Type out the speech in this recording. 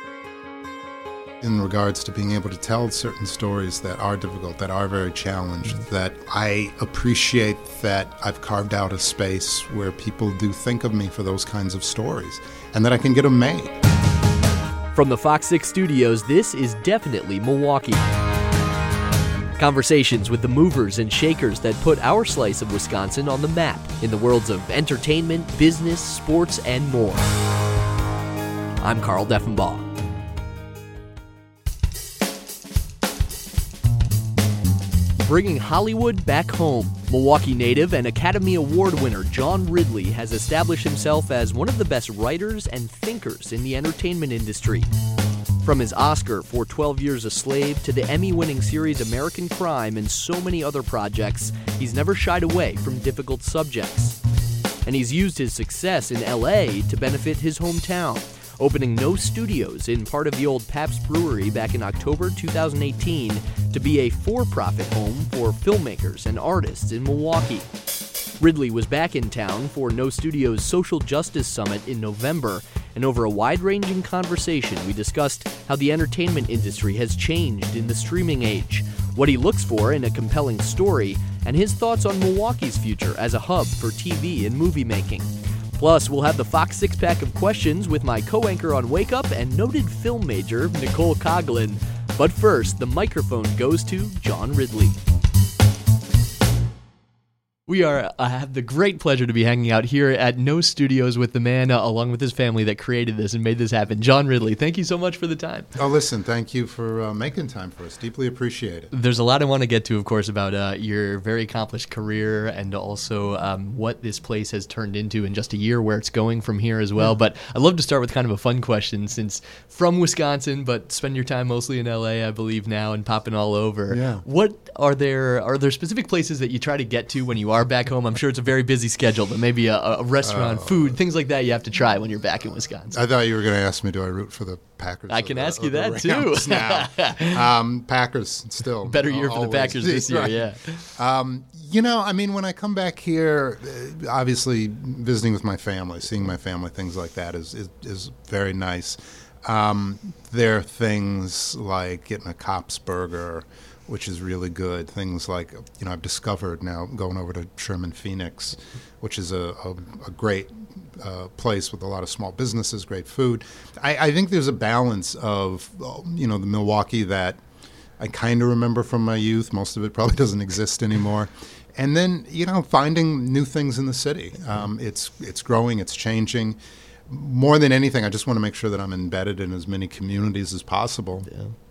In regards to being able to tell certain stories that are difficult, that are very challenged, mm-hmm. that I appreciate that I've carved out a space where people do think of me for those kinds of stories and that I can get them made. From the Fox 6 studios, this is definitely Milwaukee. Conversations with the movers and shakers that put our slice of Wisconsin on the map in the worlds of entertainment, business, sports, and more. I'm Carl Deffenbaugh. Bringing Hollywood back home. Milwaukee native and Academy Award winner John Ridley has established himself as one of the best writers and thinkers in the entertainment industry. From his Oscar for 12 Years a Slave to the Emmy winning series American Crime and so many other projects, he's never shied away from difficult subjects. And he's used his success in LA to benefit his hometown opening No Studios in part of the old Pabst Brewery back in October 2018 to be a for profit home for filmmakers and artists in Milwaukee. Ridley was back in town for No Studios Social Justice Summit in November, and over a wide ranging conversation, we discussed how the entertainment industry has changed in the streaming age, what he looks for in a compelling story, and his thoughts on Milwaukee's future as a hub for TV and movie making. Plus, we'll have the Fox six pack of questions with my co anchor on Wake Up and noted film major, Nicole Koglin. But first, the microphone goes to John Ridley. We are uh, have the great pleasure to be hanging out here at No Studios with the man, uh, along with his family, that created this and made this happen. John Ridley, thank you so much for the time. Oh, listen, thank you for uh, making time for us. Deeply appreciate it. There's a lot I want to get to, of course, about uh, your very accomplished career and also um, what this place has turned into in just a year, where it's going from here as well. Yeah. But I'd love to start with kind of a fun question, since from Wisconsin, but spend your time mostly in LA, I believe now, and popping all over. Yeah. What are there? Are there specific places that you try to get to when you are are back home, I'm sure it's a very busy schedule, but maybe a, a restaurant, uh, food, things like that you have to try when you're back in Wisconsin. I thought you were going to ask me, do I root for the Packers? I can the, ask you that too. now. Um, Packers still. Better year for the Packers this year, right. yeah. Um, you know, I mean, when I come back here, uh, obviously visiting with my family, seeing my family, things like that is, is, is very nice. Um, there are things like getting a Kopp's burger which is really good. Things like, you know, I've discovered now going over to Sherman Phoenix, which is a, a, a great uh, place with a lot of small businesses, great food. I, I, think there's a balance of, you know, the Milwaukee that I kind of remember from my youth. Most of it probably doesn't exist anymore. And then, you know, finding new things in the city. Um, it's it's growing, it's changing. More than anything, I just want to make sure that I'm embedded in as many communities as possible. Yeah